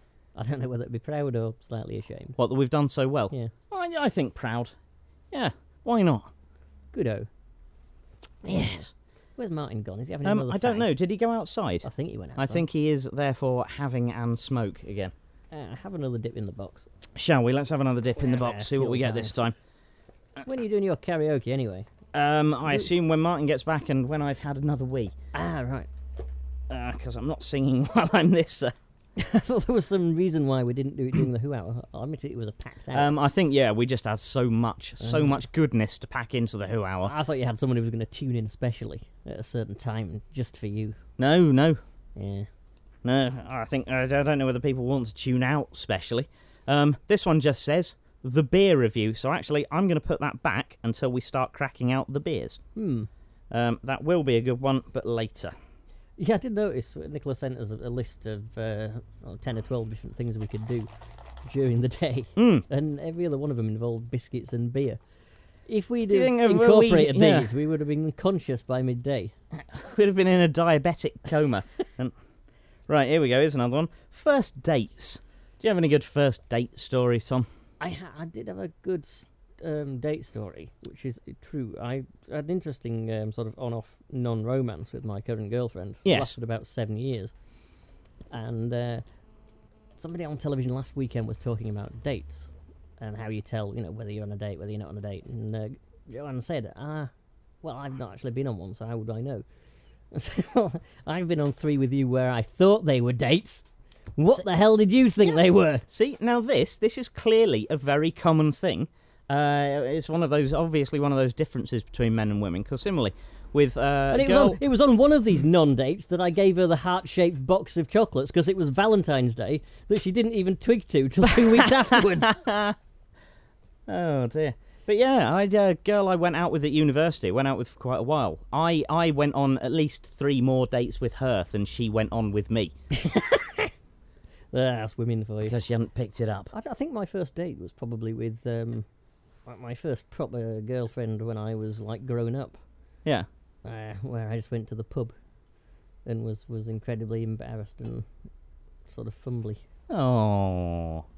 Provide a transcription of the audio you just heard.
I don't know whether to be proud or slightly ashamed. what that we've done so well. Yeah. I, I think proud. Yeah. Why not? Good o. Yes. Where's Martin gone? Is he having Um, another I don't fag? know. Did he go outside? I think he went outside. I think he is therefore having an smoke again. Uh, have another dip in the box. Shall we? Let's have another dip in the Yeah, box. See what we feel get this time. Ah. When are you doing your karaoke anyway? Um, I Do- assume when Martin gets back and when I've had another wee, Ah, right. because I'm not singing while I'm this. Uh, I thought there was some reason why we didn't do it during the Who Hour. I admit it was a packed hour. um, I think yeah, Mm. we just had so much, so Uh-huh. much goodness to pack into the Who hour. I thought you had someone who was going to tune in specially at a certain time just for you. No, no, Yeah. no. I think I I don't know whether people want to tune out, especially. Um, this one just says the beer review. So actually, I'm going to put that back until we start cracking out the beers. Hmm. Um, that will be a good one, but later. Yeah, I did notice that Nicola sent us a, a list of uh, oh, 10 or 12 different things we could do during the day. Hmm. And every other one of them involved biscuits and beer. If we'd Do you have think if we- incorporated yeah. these, we would have been conscious by midday. We'd have been in a diabetic coma, and Right, here we go. Here's another one. First dates. Do you have any good first date stories, Tom? I ha- I did have a good s- um, date story, which is uh, true. I had an interesting um, sort of on-off non-romance with my current girlfriend. It Yes. lasted about seven years, and uh, somebody on television last weekend was talking about dates and how you tell, you know, whether you're on a date, whether you're not on a date. And uh, Joanne said, "Ah, well, I've not actually been on one, so how would I know?" So I've been on three with you where I thought they were dates. What the hell did you think they were? See, now this this is clearly a very common thing. Uh, it's one of those obviously one of those differences between men and women. Because similarly, with uh, And it was, girl- on, it was on one of these non dates that I gave her the heart shaped box of chocolates because it was Valentine's Day that she didn't even twig to till two weeks afterwards. Oh dear. But yeah, I a girl I went out with at university. Went out with for quite a while. I I went on at least three more dates with her than she went on with me That's women for you. because she hadn't picked it up. I, I think my first date was probably with um, my- my first proper girlfriend when I was like grown up, Yeah. uh, where I just went to the pub and was, was incredibly embarrassed and sort of fumbly. Oh.